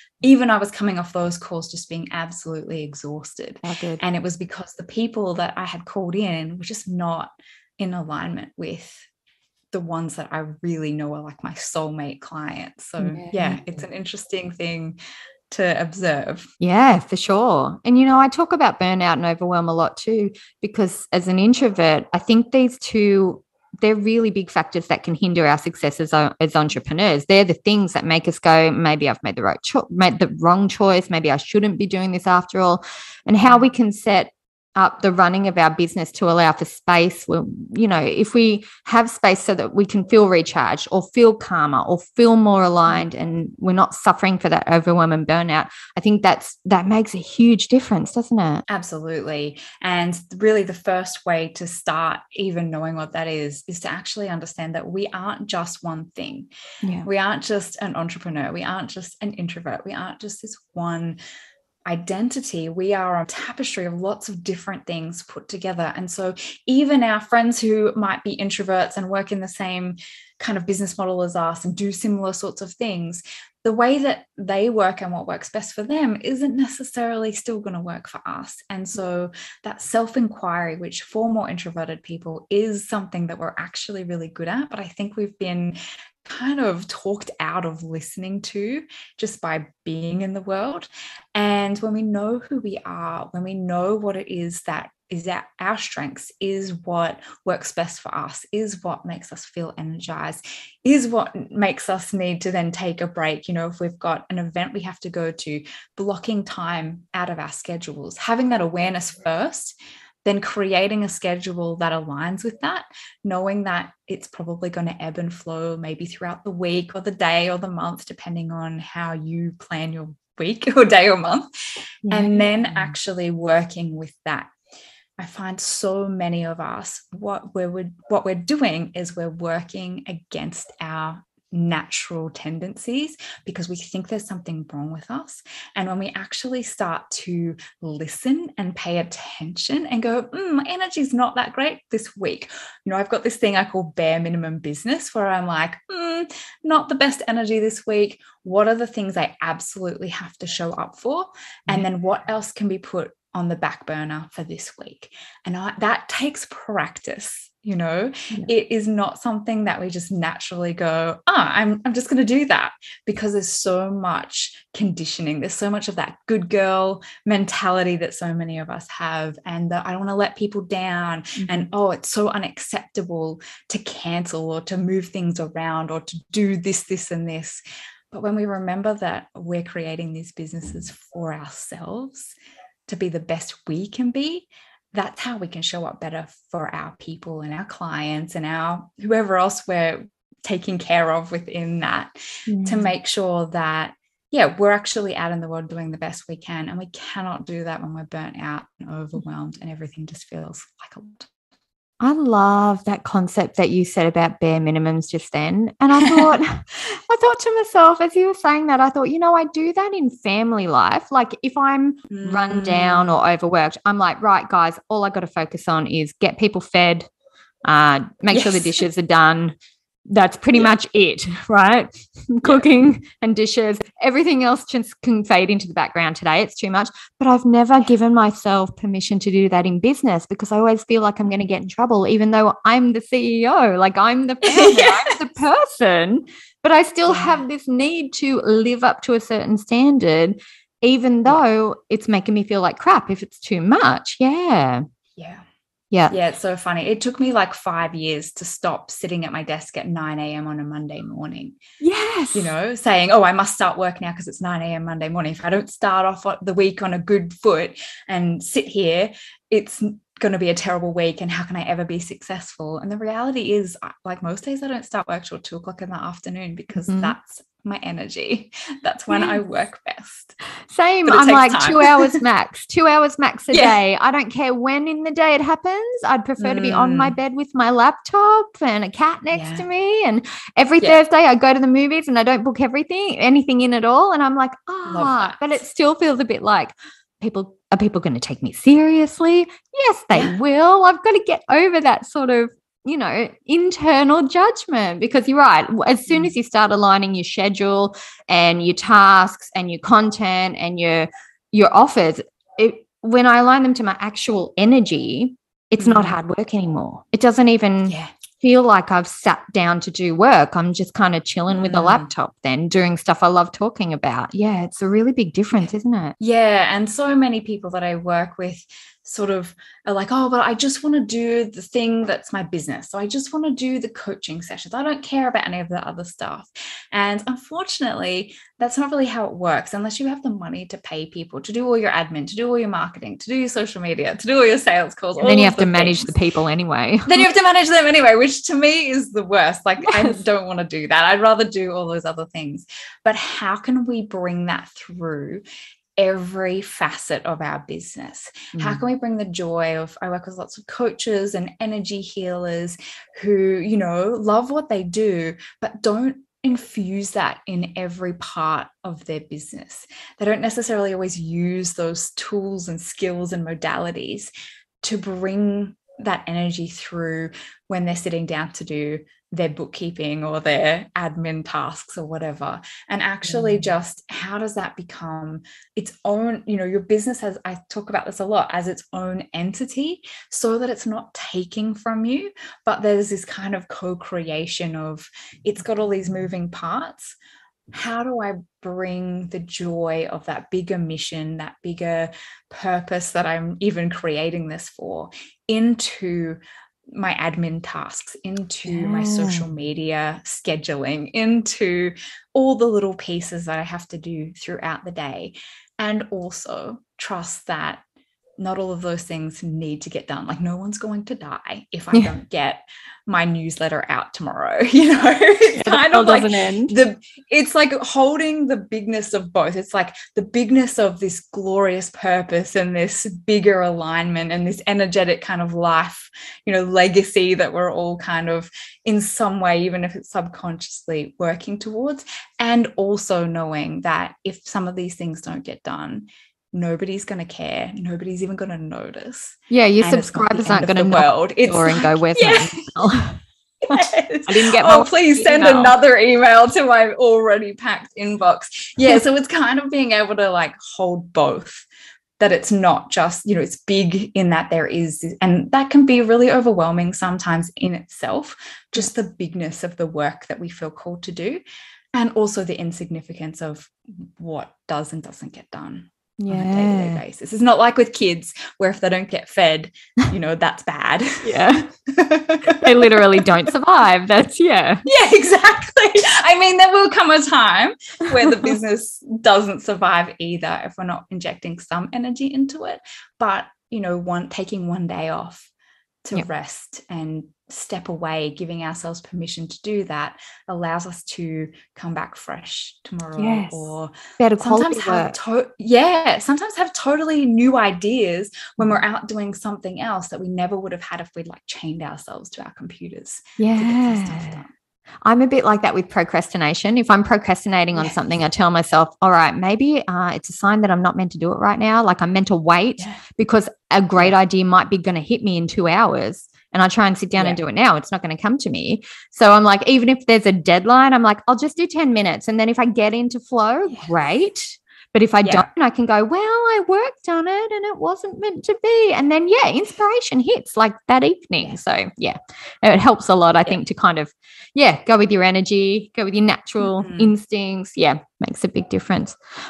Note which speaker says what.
Speaker 1: even I was coming off those calls just being absolutely exhausted.
Speaker 2: Oh,
Speaker 1: and it was because the people that I had called in were just not in alignment with the ones that I really know are like my soulmate clients. So mm. yeah, yeah it's an interesting thing to observe.
Speaker 2: Yeah, for sure. And, you know, I talk about burnout and overwhelm a lot too, because as an introvert, I think these two. They're really big factors that can hinder our success as, uh, as entrepreneurs. They're the things that make us go, maybe I've made the right cho- made the wrong choice. Maybe I shouldn't be doing this after all. And how mm. we can set up the running of our business to allow for space. Well, you know if we have space so that we can feel recharged or feel calmer or feel more aligned and we're not suffering for that overwhelm and burnout i think that's that makes a huge difference doesn't it?
Speaker 1: Absolutely. And really the first way to start even knowing what that is is to actually understand that we aren't just one thing. Yeah. we aren't just an entrepreneur. We aren't just an introvert. We aren't just this one identity, we are a tapestry of lots of different things put together. And so, even our friends who might be introverts and work in the same kind of business model as us and do similar sorts of things, the way that they work and what works best for them isn't necessarily still going to work for us. And so, that self inquiry, which for more introverted people is something that we're actually really good at, but I think we've been kind of talked out of listening to just by being in the world. And when we know who we are, when we know what it is that is that our strengths is what works best for us is what makes us feel energized is what makes us need to then take a break you know if we've got an event we have to go to blocking time out of our schedules having that awareness first then creating a schedule that aligns with that, knowing that it's probably going to ebb and flow maybe throughout the week or the day or the month, depending on how you plan your week or day or month, yeah. and then actually working with that. I find so many of us what we're what we're doing is we're working against our natural tendencies because we think there's something wrong with us. And when we actually start to listen and pay attention and go, mm, my energy's not that great this week. You know, I've got this thing I call bare minimum business where I'm like, mm, not the best energy this week. What are the things I absolutely have to show up for? And then what else can be put on the back burner for this week. And I, that takes practice you know yeah. it is not something that we just naturally go ah i'm, I'm just going to do that because there's so much conditioning there's so much of that good girl mentality that so many of us have and that i don't want to let people down mm-hmm. and oh it's so unacceptable to cancel or to move things around or to do this this and this but when we remember that we're creating these businesses for ourselves to be the best we can be that's how we can show up better for our people and our clients and our whoever else we're taking care of within that mm. to make sure that yeah we're actually out in the world doing the best we can and we cannot do that when we're burnt out and overwhelmed and everything just feels like a lot
Speaker 2: I love that concept that you said about bare minimums just then. And I thought, I thought to myself, as you were saying that, I thought, you know, I do that in family life. Like if I'm mm. run down or overworked, I'm like, right, guys, all I got to focus on is get people fed, uh, make yes. sure the dishes are done, that's pretty yeah. much it, right? Yeah. Cooking and dishes, everything else just can fade into the background today. It's too much. But I've never given myself permission to do that in business because I always feel like I'm going to get in trouble, even though I'm the CEO, like I'm the founder, yes. I'm the person. But I still have this need to live up to a certain standard, even though it's making me feel like crap if it's too much. Yeah.
Speaker 1: Yeah.
Speaker 2: Yeah.
Speaker 1: Yeah, it's so funny. It took me like five years to stop sitting at my desk at 9 a.m. on a Monday morning.
Speaker 2: Yes.
Speaker 1: You know, saying, oh, I must start work now because it's 9 a.m. Monday morning. If I don't start off the week on a good foot and sit here, it's going to be a terrible week. And how can I ever be successful? And the reality is, like most days, I don't start work till two o'clock in the afternoon because mm-hmm. that's my energy. That's when yes. I work best.
Speaker 2: Same. I'm like time. two hours max, two hours max a yeah. day. I don't care when in the day it happens. I'd prefer mm. to be on my mm. bed with my laptop and a cat next yeah. to me. And every yeah. Thursday I go to the movies and I don't book everything, anything in at all. And I'm like, ah, but it still feels a bit like people are people going to take me seriously? Yes, they will. I've got to get over that sort of you know, internal judgment because you're right. As soon mm. as you start aligning your schedule and your tasks and your content and your your offers, it, when I align them to my actual energy, it's not mm. hard work anymore. It doesn't even yeah. feel like I've sat down to do work. I'm just kind of chilling with the mm. laptop then doing stuff I love talking about. Yeah, it's a really big difference, isn't it?
Speaker 1: Yeah, and so many people that I work with sort of are like, oh, but I just want to do the thing that's my business. So I just want to do the coaching sessions. I don't care about any of the other stuff. And unfortunately, that's not really how it works unless you have the money to pay people to do all your admin, to do all your marketing, to do your social media, to do all your sales calls.
Speaker 2: And then you have to manage the people anyway.
Speaker 1: then you have to manage them anyway, which to me is the worst. Like, yes. I don't want to do that. I'd rather do all those other things. But how can we bring that through every facet of our business. Mm. How can we bring the joy of I work with lots of coaches and energy healers who, you know, love what they do but don't infuse that in every part of their business. They don't necessarily always use those tools and skills and modalities to bring that energy through when they're sitting down to do their bookkeeping or their admin tasks or whatever and actually mm. just how does that become its own you know your business has i talk about this a lot as its own entity so that it's not taking from you but there's this kind of co-creation of it's got all these moving parts how do I bring the joy of that bigger mission, that bigger purpose that I'm even creating this for into my admin tasks, into yeah. my social media scheduling, into all the little pieces that I have to do throughout the day. And also trust that not all of those things need to get done. Like no one's going to die if I yeah. don't get my newsletter out tomorrow. You know, it's kind of like the it's like holding the bigness of both. It's like the bigness of this glorious purpose and this bigger alignment and this energetic kind of life, you know, legacy that we're all kind of in some way, even if it's subconsciously working towards. And also knowing that if some of these things don't get done, nobody's going to care. Nobody's even going to notice.
Speaker 2: Yeah, your subscribers aren't going to
Speaker 1: world. It's
Speaker 2: or and go, where's yeah. my
Speaker 1: Yes. I didn't get Oh, please send email. another email to my already packed inbox. Yeah, so it's kind of being able to like hold both that it's not just, you know, it's big in that there is, and that can be really overwhelming sometimes in itself, just the bigness of the work that we feel called to do, and also the insignificance of what does and doesn't get done yeah. on a day-to-day basis. It's not like with kids where if they don't get fed, you know, that's bad.
Speaker 2: Yeah. they literally don't survive. That's yeah.
Speaker 1: Yeah, exactly. I mean, there will come a time where the business doesn't survive either if we're not injecting some energy into it. But, you know, one taking one day off to yep. rest and step away, giving ourselves permission to do that allows us to come back fresh tomorrow yes. or
Speaker 2: better sometimes
Speaker 1: have to- yeah, sometimes have totally new ideas when we're out doing something else that we never would have had if we'd like chained ourselves to our computers.
Speaker 2: Yeah. I'm a bit like that with procrastination. If I'm procrastinating on something, I tell myself, all right, maybe uh, it's a sign that I'm not meant to do it right now. Like I'm meant to wait yeah. because a great idea might be going to hit me in two hours and I try and sit down yeah. and do it now, it's not going to come to me. So I'm like, even if there's a deadline, I'm like, I'll just do 10 minutes. And then if I get into flow, yes. great. But if I yeah. don't, I can go, well, I worked on it and it wasn't meant to be. And then, yeah, inspiration hits like that evening. So, yeah, it helps a lot, I yeah. think, to kind of, yeah, go with your energy, go with your natural mm-hmm. instincts. Yeah, makes a big difference.